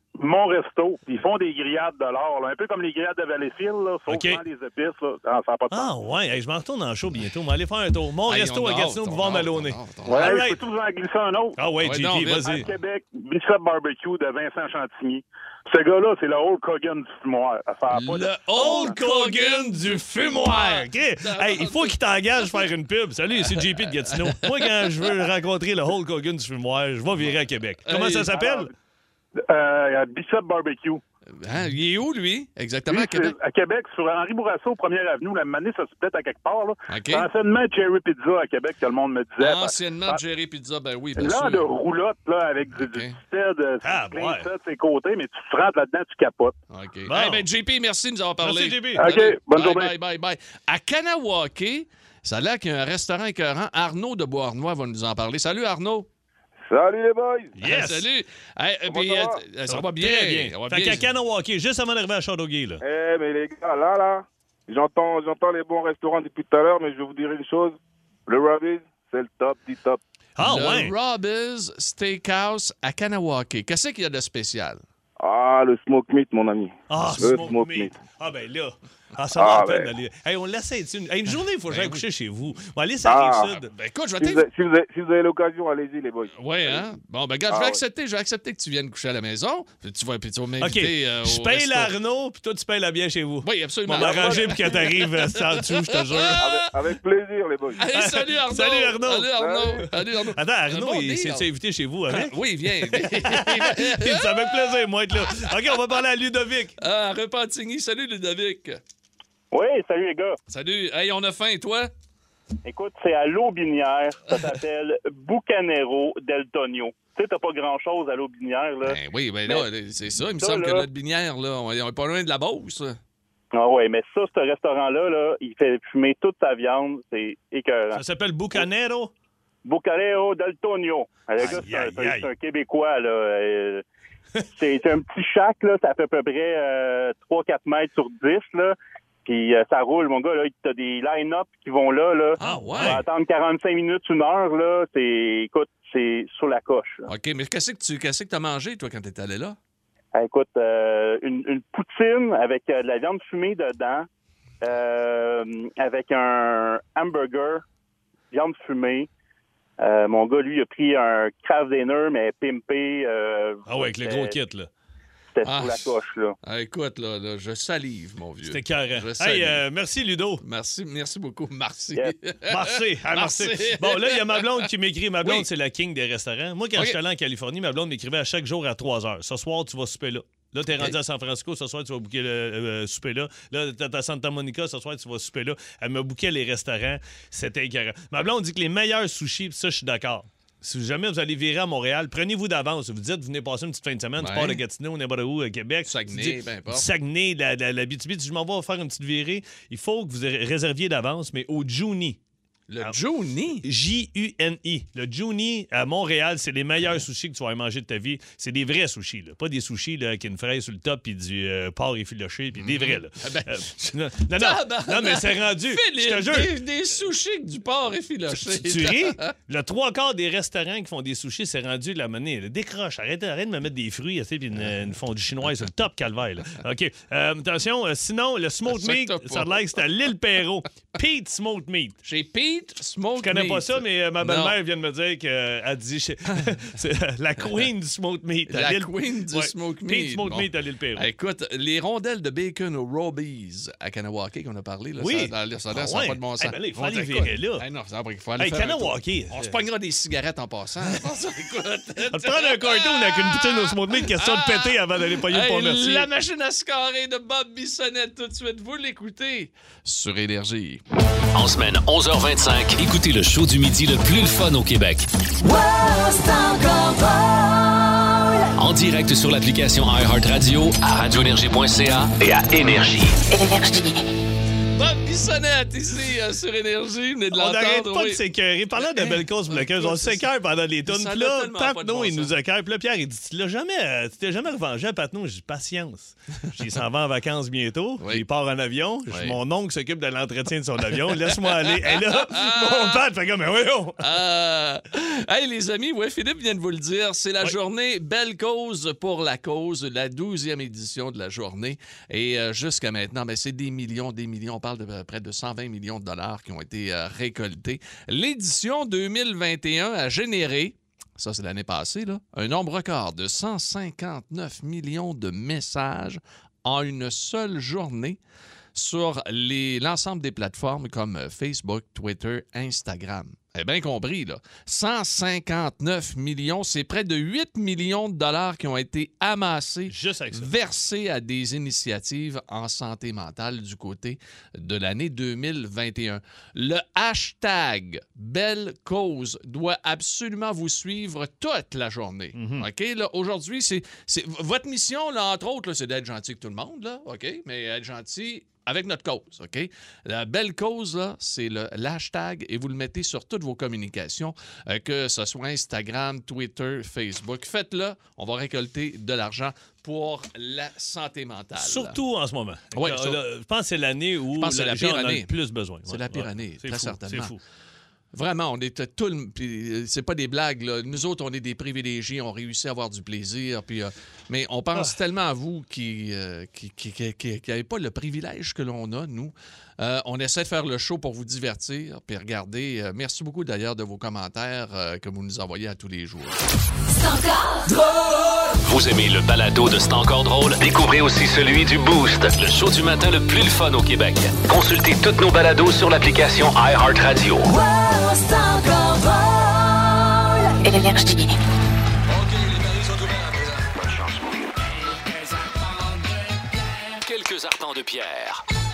Mon Resto. Puis Ils font des grillades de l'or, un peu comme les grillades de Valleyfield, là, sauf OK. sans les épices. Là. Ah, ça pas de Ah ouais, hey, je m'en retourne en show bientôt. On va aller faire un tour. Mon Hey, resto à Gatineau, hâte, Maloney. Ouais, All je right. peux tout vous en glisser un autre. Ah ouais, Ouais, JP, À vas-y. Québec, Bicep Barbecue de Vincent Chantigny. Ce gars-là, c'est le Hulk Hogan du fumoir. Ça de- Le Hulk Hogan du fumoir. OK? Hey, il faut qu'il t'engage faire une pub. Salut, c'est JP de Gatineau. Moi, quand je veux rencontrer le Hulk Hogan du fumoir, je vais virer à Québec. Comment Hey, ça s'appelle? Euh, à Bicep Barbecue. Hein, il est où, lui? Exactement, Lui, à Québec? à Québec, sur Henri Bourassa, première avenue. La manée, ça se pète à quelque part. Là. OK. C'est Anciennement Cherry Pizza à Québec, que le monde me disait. Anciennement, Ah, Jerry Pizza, ben oui, bien Là, de sûr. roulotte, là, avec du, OK. du euh, Ah, ouais. de de ses côtés, mais tu te rentres là-dedans, tu capotes. OK. Bon. Hey, ben, JP, merci de nous avoir parlé. Merci, JP. OK, bonne bye, journée. Bye, bye, bye. À Kanawake, ça a l'air qu'il y a un restaurant écœurant. Arnaud de Beauharnois va nous en parler. Salut, Arnaud. Salut les boys! Yes! Salut. Hey, Comment puis, ça va? euh, ça va bien. Très bien. Ça va Fait qu'à Kanawake, juste avant d'arriver à Châteauguay, là. Eh, mais les gars, là, là, j'entends, j'entends les bons restaurants depuis tout à l'heure, mais je vais vous dire une chose. Le Robbins, c'est le top du top. Ah le ouais? Robbins Steakhouse à Kanawake. Qu'est-ce qu'il y a de spécial? Ah, le smoke meat, mon ami. Ah, Le smoke smoke meat. meat. Ah, ben là. Ah, ça va Ah, la peine ben. d'aller. Hey, on l'essaie. Hey, une journée, il faut que j'aille Ben coucher chez vous. On va aller sur Ah. Rive-Sud. Ben écoute, je vais Si vous, avez, si vous avez- si vous avez l'occasion, allez-y, les boys. Oui, hein? Bon, ben, regarde, je Ah, vais ouais. accepter, je vais accepter que tu viennes coucher à la maison. Puis tu vas, puis tu vas m'inviter euh, Je paye l'Arnaud, puis toi, tu payes la bière chez vous. Oui, On absolument. va m'arranger pour que t'arrives euh, en dessous, je te jure. Avec, avec plaisir, les boys. Salut Arnaud! Salut, Arnaud. Salut Arnaud! Salut Arnaud! Attends, Arnaud, il s'est invité chez vous Ah, avec? oui, viens. Il ça fait plaisir, moi, être là. OK, on va parler à Ludovic. ah, Repentigny, salut Ludovic. Oui, salut les gars. Salut. Hey, on a faim, toi? Écoute, c'est à l'Aubinière. Ça s'appelle Bucanero del Tonio. Tu sais, t'as pas grand-chose à l'Aubinière, là. Ben oui, ben là, c'est ça. Il me ça, semble que là- notre binière, là, on est pas loin de la Beauce. Ah ouais, mais ça, ce restaurant-là, là, il fait fumer toute sa viande. C'est écœurant. Ça s'appelle Bucanero? Bucanero del Tonio. Gars, c'est un- Québécois, là. Euh, c'est un petit shack, là. Ça fait à peu près euh, 3-4 mètres sur 10, là. Puis euh, ça roule, mon gars, là. T'as des line-up qui vont là, là. Ah, On va ouais. attendre 45 minutes, une heure, là. C'est, écoute, c'est sur la coche. là. OK, mais qu'est-ce que tu qu'est-ce que t'as mangé, toi, quand t'es allé là? Ah, Écoute, euh, une, une poutine avec euh, de la viande fumée dedans, euh, avec un hamburger, viande fumée. Mon gars, lui, il a pris un Kraft Dinner, mais pimpé. Ah ouais, avec le gros kit, là. C'était Ah. sous la coche, là. Ah, écoute, là, là, je salive, mon vieux. C'était carré. Je. Hey, euh, merci, Ludo. Merci, merci beaucoup. Merci. Yes. Merci. Ah, merci. Merci. Bon, là, il y a ma blonde qui m'écrit. Ma blonde, Oui. c'est la king des restaurants. Moi, quand OK. j'étais allé en Californie, ma blonde m'écrivait à chaque jour à 3 heures. Ce soir, tu vas souper là. Là, t'es rendu à San Francisco, ce soir, tu vas booker le euh, souper là. Là, t'es à Santa Monica, ce soir, tu vas souper là. Elle me bouquait les restaurants. C'était écœurant. Ma blonde dit que les meilleurs sushis, pis ça, je suis d'accord. Si jamais vous allez virer à Montréal, prenez-vous d'avance. Vous dites, vous venez passer une petite fin de semaine, tu pars de Gatineau, n'importe où, à Québec. Saguenay, peu importe. Saguenay, la, la, la BTB, tu dis, je m'en vais faire une petite virée. Il faut que vous réserviez d'avance, mais au Juni. Le Ah. Juni. J-U-N-I. Le Juni à Montréal, c'est les meilleurs sushis que tu vas manger de ta vie. C'est des vrais sushis, là. pas des sushis là, avec une fraise sur le top puis du euh, porc effiloché, puis des vrais. Là. Ah ben, Euh, non, non, non, mais c'est rendu. Je te jure. des, des sushis avec du porc effiloché. Tu, tu ris? Le trois quarts des restaurants qui font des sushis, c'est rendu la monnaie. là. Décroche. Arrête, arrête de me mettre des fruits, tu sais, puis une, une fondue chinoise sur le top, calvaire. là. OK. Euh, attention, euh, sinon, le smoked meat, ça a l'air que c'est à l'île Perrault. Pete Smoked Meat. Chez Pete Smoke Je connais pas ça, mais euh, ma belle-mère vient de me dire qu'elle dit c'est la queen du smoked meat. à La queen du Ouais, smoked Pete meat. smoked Bon. meat à l'île Perrault. Écoute, les rondelles de bacon au Robies à Kanawake qu'on a parlé, là, Oui. ça, ça, ça, Ah ça n'a ouais. pas de bon sens. ben là, il faut On aller virer là. Eh non, ça, il faut aller Hey, faire. Kanawake. On se pognera des cigarettes en passant. Écoute. On te prendre un carton avec une bouteille de smoked meat, question de péter avant d'aller payer le Hey, pont merci. la machine à scorer de Bob Bissonnette tout de suite. Vous l'écoutez sur Énergie. En semaine 11h25, écoutez le show du midi le plus fun au Québec. En direct sur l'application iHeartRadio, à radioénergie.ca et à Énergie. Énergie. Bob Bissonnette ici euh, sur Énergie. Venez de On n'arrête l'entendre. pas de s'écœurer. Parlant de belle cause bloqueuse, on s'écœure pendant les tonnes. Puis là, Patnaud, bon il sens. nous écœure. Puis là, Pierre, il dit Tu l'as jamais, euh, tu t'es jamais revengé à Patnaud J'ai Patience. J'y s'en va en vacances bientôt. Oui. Il part en avion. Oui. Mon oncle s'occupe de l'entretien de son avion. Laisse-moi aller. Et là, mon père fait comme Mais voyons. Euh, hey, les amis, ouais, Philippe vient de vous le dire, c'est la journée Belle Cause pour la cause, la 12e édition de la journée. Et euh, jusqu'à maintenant, ben, c'est des millions, des millions. On parle de euh, près de 120 millions de dollars qui ont été euh, récoltés. L'édition 2021 a généré. Ça, c'est l'année passée. Un nombre record de 159 millions de messages en une seule journée sur l'ensemble des plateformes comme euh, Facebook, Twitter, Instagram. Eh bien compris, là. 159 millions, c'est près de 8 millions de dollars qui ont été amassés, Juste versés à des initiatives en santé mentale du côté de l'année 2021. Le hashtag Belle Cause doit absolument vous suivre toute la journée. OK? Là, aujourd'hui, c'est, votre mission, là, entre autres, c'est d'être gentil avec tout le monde, là, OK? Mais être gentil avec notre cause, OK? La belle cause, là, c'est le l'hashtag et vous le mettez sur toutes vos communications, euh, que ce soit Instagram, Twitter, Facebook. Faites-le, on va récolter de l'argent pour la santé mentale. Surtout en ce moment. Ouais, sur- je pense que c'est l'année où Je pense les la pire année. le plus besoin. C'est Ouais, la pire ouais. année, très fou, certainement. C'est fou. Vraiment, on est tout le. euh, C'est pas des blagues, là. Nous autres, on est des privilégiés, on réussit à avoir du plaisir. Puis, euh, mais on pense Ah. tellement à vous qui n'avez qui, qui, qui- qui- qui avez pas le privilège que l'on a, nous. Euh, on essaie de faire le show pour vous divertir. Puis regardez, euh, merci beaucoup d'ailleurs de vos commentaires euh, que vous nous envoyez à tous les jours. Vous aimez le balado de C'est encore drôle? Découvrez aussi celui du Boost, le show du matin le plus le fun au Québec. Consultez toutes nos balados sur l'application iHeartRadio. Énergie. Quelques arpents de pierre.